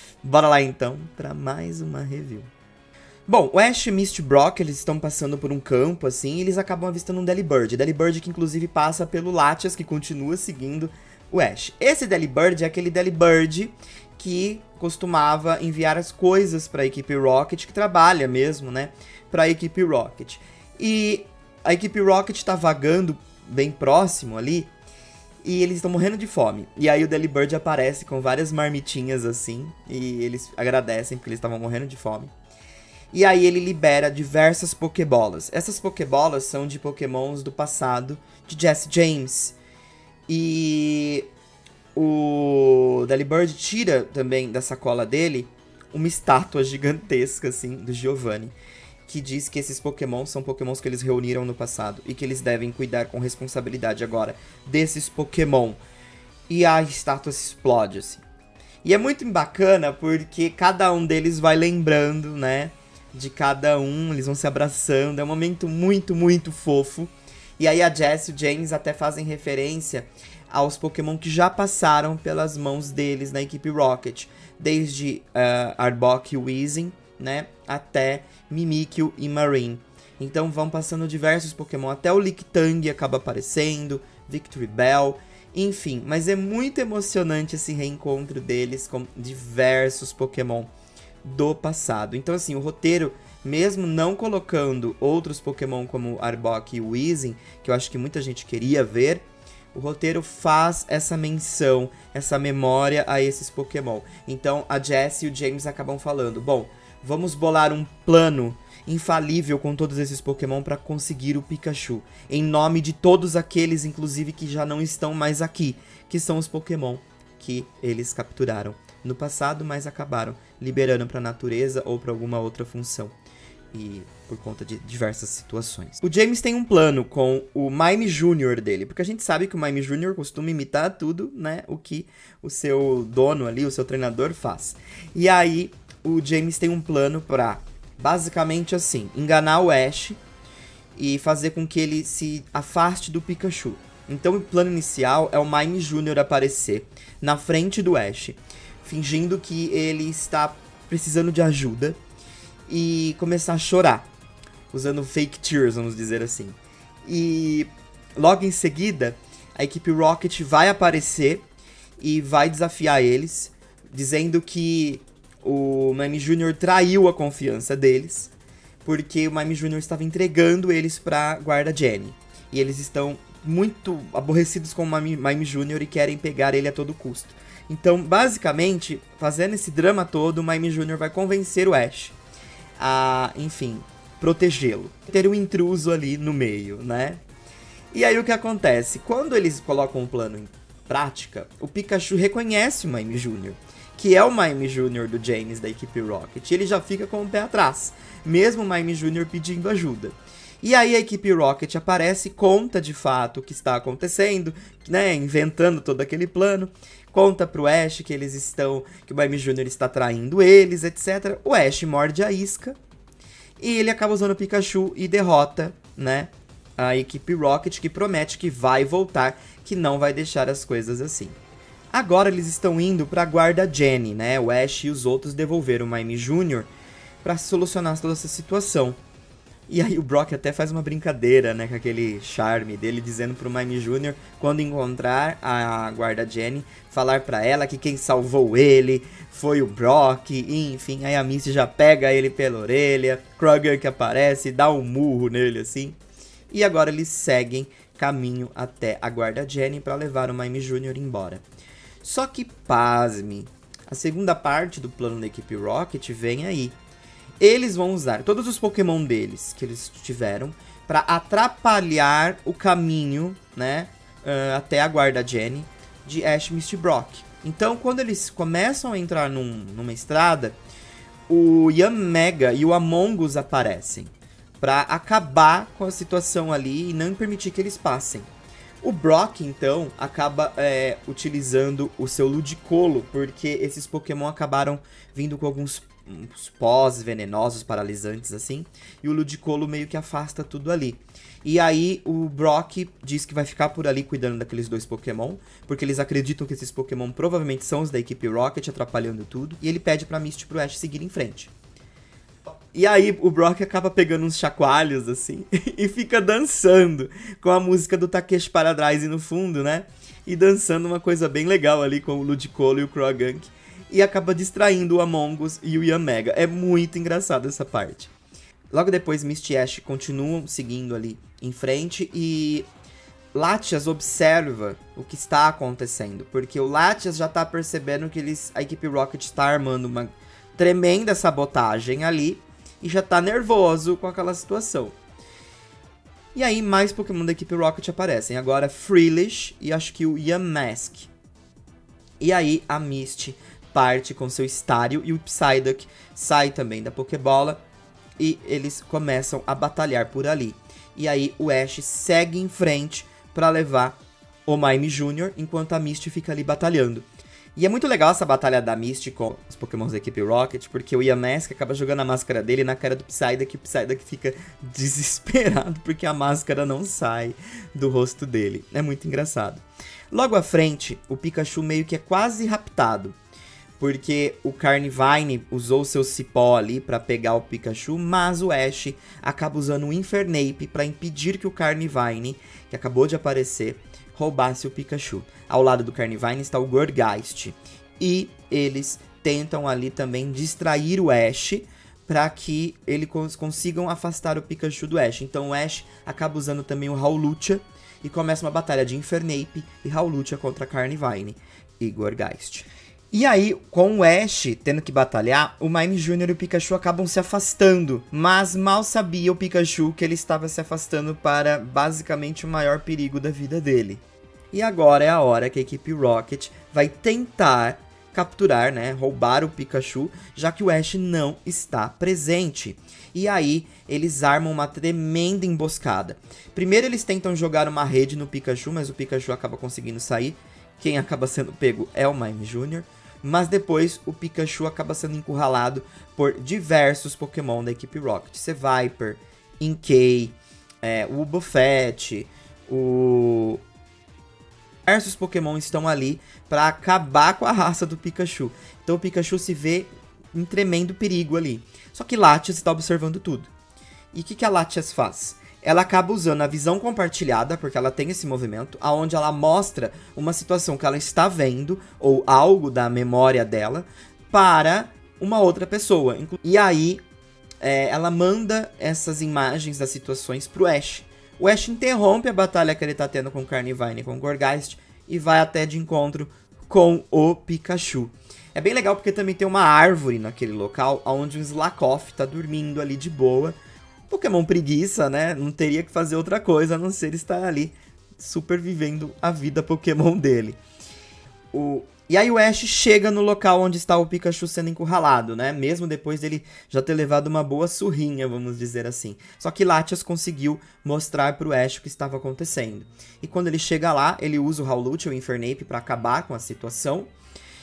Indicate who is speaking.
Speaker 1: Bora lá então para mais uma review. Bom, o Ash e Misty Brock, eles estão passando por um campo, assim, e eles acabam avistando um Delibird. Delibird que, inclusive, passa pelo Latias, que continua seguindo o Ash. Esse Delibird é aquele Delibird que costumava enviar as coisas para a equipe Rocket, que trabalha mesmo, né, para a equipe Rocket. E a equipe Rocket está vagando bem próximo ali, e eles estão morrendo de fome. E aí o Delibird aparece com várias marmitinhas assim, e eles agradecem porque eles estavam morrendo de fome. E aí ele libera diversas Pokébolas. Essas Pokébolas são de Pokémons do passado de Jesse James. E o Delibird tira também da sacola dele uma estátua gigantesca assim do Giovanni que diz que esses Pokémon são Pokémons que eles reuniram no passado e que eles devem cuidar com responsabilidade agora desses Pokémon. E a estátua se explode, assim. E é muito bacana porque cada um deles vai lembrando, né? De cada um, eles vão se abraçando. É um momento muito, muito fofo. E aí a Jess e o James até fazem referência aos Pokémon que já passaram pelas mãos deles na equipe Rocket. Desde uh, Arbok e Weezing, né? Até Mimikyu e Marine. Então vão passando diversos Pokémon, até o Lictang acaba aparecendo, Victory Bell, enfim. Mas é muito emocionante esse reencontro deles com diversos Pokémon do passado. Então assim, o roteiro, mesmo não colocando outros Pokémon como Arbok e Weezing, que eu acho que muita gente queria ver, o roteiro faz essa menção, essa memória a esses Pokémon. Então a Jess e o James acabam falando, bom, Vamos bolar um plano infalível com todos esses Pokémon para conseguir o Pikachu. Em nome de todos aqueles, inclusive, que já não estão mais aqui, que são os Pokémon que eles capturaram no passado, mas acabaram liberando para a natureza ou para alguma outra função. E por conta de diversas situações. O James tem um plano com o Mime Jr. dele, porque a gente sabe que o Mime Jr. costuma imitar tudo, né, o que o seu dono ali, o seu treinador faz. E aí o James tem um plano pra, basicamente assim, enganar o Ash e fazer com que ele se afaste do Pikachu. Então o plano inicial é o Mime Jr. aparecer na frente do Ash, fingindo que ele está precisando de ajuda e começar a chorar, usando fake tears, vamos dizer assim. E logo em seguida, a equipe Rocket vai aparecer e vai desafiar eles, dizendo que o Mime Jr. traiu a confiança deles, porque o Mime Jr. estava entregando eles pra guarda Jenny. E eles estão muito aborrecidos com o Mime, Mime Jr. e querem pegar ele a todo custo. Então, basicamente, fazendo esse drama todo, o Mime Jr. vai convencer o Ash a, enfim, protegê-lo. Ter um intruso ali no meio, né? E aí o que acontece? Quando eles colocam um plano em prática, o Pikachu reconhece o Mime Jr que é o Mime Jr. do James da equipe Rocket, ele já fica com o pé atrás, mesmo o Mime Jr. pedindo ajuda. E aí a equipe Rocket aparece, conta de fato o que está acontecendo, né, inventando todo aquele plano, conta pro Ash que eles estão, que o Mime Jr. está traindo eles, etc. O Ash morde a isca e ele acaba usando o Pikachu e derrota, né, a equipe Rocket que promete que vai voltar, que não vai deixar as coisas assim. Agora eles estão indo para a guarda Jenny, né? O Ash e os outros devolveram o Mime Jr. para solucionar toda essa situação. E aí o Brock até faz uma brincadeira, né, com aquele charme dele, dizendo pro Mime Jr., quando encontrar a guarda Jenny, falar para ela que quem salvou ele foi o Brock, e, enfim, aí a Misty já pega ele pela orelha, Kroger que aparece, dá um murro nele assim. E agora eles seguem caminho até a guarda Jenny para levar o Mime Jr. embora. Só que pasme, a segunda parte do plano da equipe Rocket vem aí eles vão usar todos os Pokémon deles que eles tiveram para atrapalhar o caminho, né, uh, até a guarda Jenny de Ash Misty Brock. Então, quando eles começam a entrar num, numa estrada, o Mega e o Among Us aparecem para acabar com a situação ali e não permitir que eles passem. O Brock, então, acaba é, utilizando o seu Ludicolo, porque esses Pokémon acabaram vindo com alguns uns pós venenosos, paralisantes assim, e o Ludicolo meio que afasta tudo ali. E aí o Brock diz que vai ficar por ali cuidando daqueles dois Pokémon, porque eles acreditam que esses Pokémon provavelmente são os da equipe Rocket, atrapalhando tudo, e ele pede pra Misty e pro Ash seguir em frente. E aí o Brock acaba pegando uns chacoalhos assim e fica dançando com a música do Takeshi Paradise no fundo, né? E dançando uma coisa bem legal ali com o Ludicolo e o Croagunk e acaba distraindo o Among Us e o Yamega. É muito engraçado essa parte. Logo depois, Misty e Ash continuam seguindo ali em frente e Latias observa o que está acontecendo, porque o Latias já está percebendo que eles, a equipe Rocket está armando uma tremenda sabotagem ali e já está nervoso com aquela situação. E aí mais Pokémon da equipe Rocket aparecem, agora Freelish e acho que o Yamask. E aí a Misty parte com seu estário e o Psyduck sai também da Pokébola e eles começam a batalhar por ali. E aí o Ash segue em frente para levar o Mime Jr., enquanto a Misty fica ali batalhando. E é muito legal essa batalha da Misty com os Pokémons da equipe Rocket, porque o Yamask acaba jogando a máscara dele na cara do Psyduck e o Psyduck fica desesperado porque a máscara não sai do rosto dele. É muito engraçado. Logo à frente, o Pikachu meio que é quase raptado porque o Carnivine usou seu cipó ali para pegar o Pikachu, mas o Ash acaba usando o Infernape para impedir que o Carnivine, que acabou de aparecer, roubasse o Pikachu. Ao lado do Carnivine está o Gorgeist, e eles tentam ali também distrair o Ash para que eles consigam afastar o Pikachu do Ash. Então o Ash acaba usando também o Howlucha e começa uma batalha de Infernape e Howlucha contra Carnivine e Gorgeist. E aí, com o Ash tendo que batalhar, o Mime Jr. e o Pikachu acabam se afastando. Mas mal sabia o Pikachu que ele estava se afastando para basicamente o maior perigo da vida dele. E agora é a hora que a equipe Rocket vai tentar capturar, né, roubar o Pikachu, já que o Ash não está presente. E aí eles armam uma tremenda emboscada. Primeiro eles tentam jogar uma rede no Pikachu, mas o Pikachu acaba conseguindo sair. Quem acaba sendo pego é o Mime Jr mas depois o Pikachu acaba sendo encurralado por diversos Pokémon da equipe Rocket. Viper, Inkay, é, o Buffet, o... Diversos Pokémon estão ali para acabar com a raça do Pikachu. Então o Pikachu se vê em tremendo perigo ali. Só que Latias está observando tudo. E o que, que a Latias faz? Ela acaba usando a visão compartilhada, porque ela tem esse movimento, aonde ela mostra uma situação que ela está vendo, ou algo da memória dela, para uma outra pessoa. E aí, é, ela manda essas imagens das situações pro Ash. O Ash interrompe a batalha que ele tá tendo com Carnivine e com Gorgeist e vai até de encontro com o Pikachu. É bem legal porque também tem uma árvore naquele local, onde o Slakoth tá dormindo ali de boa Pokémon preguiça, né? Não teria que fazer outra coisa a não ser estar ali super vivendo a vida Pokémon dele. O... E aí o Ash chega no local onde está o Pikachu sendo encurralado, né? Mesmo depois dele já ter levado uma boa surrinha, vamos dizer assim. Só que Latias conseguiu mostrar pro Ash o que estava acontecendo. E quando ele chega lá, ele usa o Howlute, o Infernape, para acabar com a situação.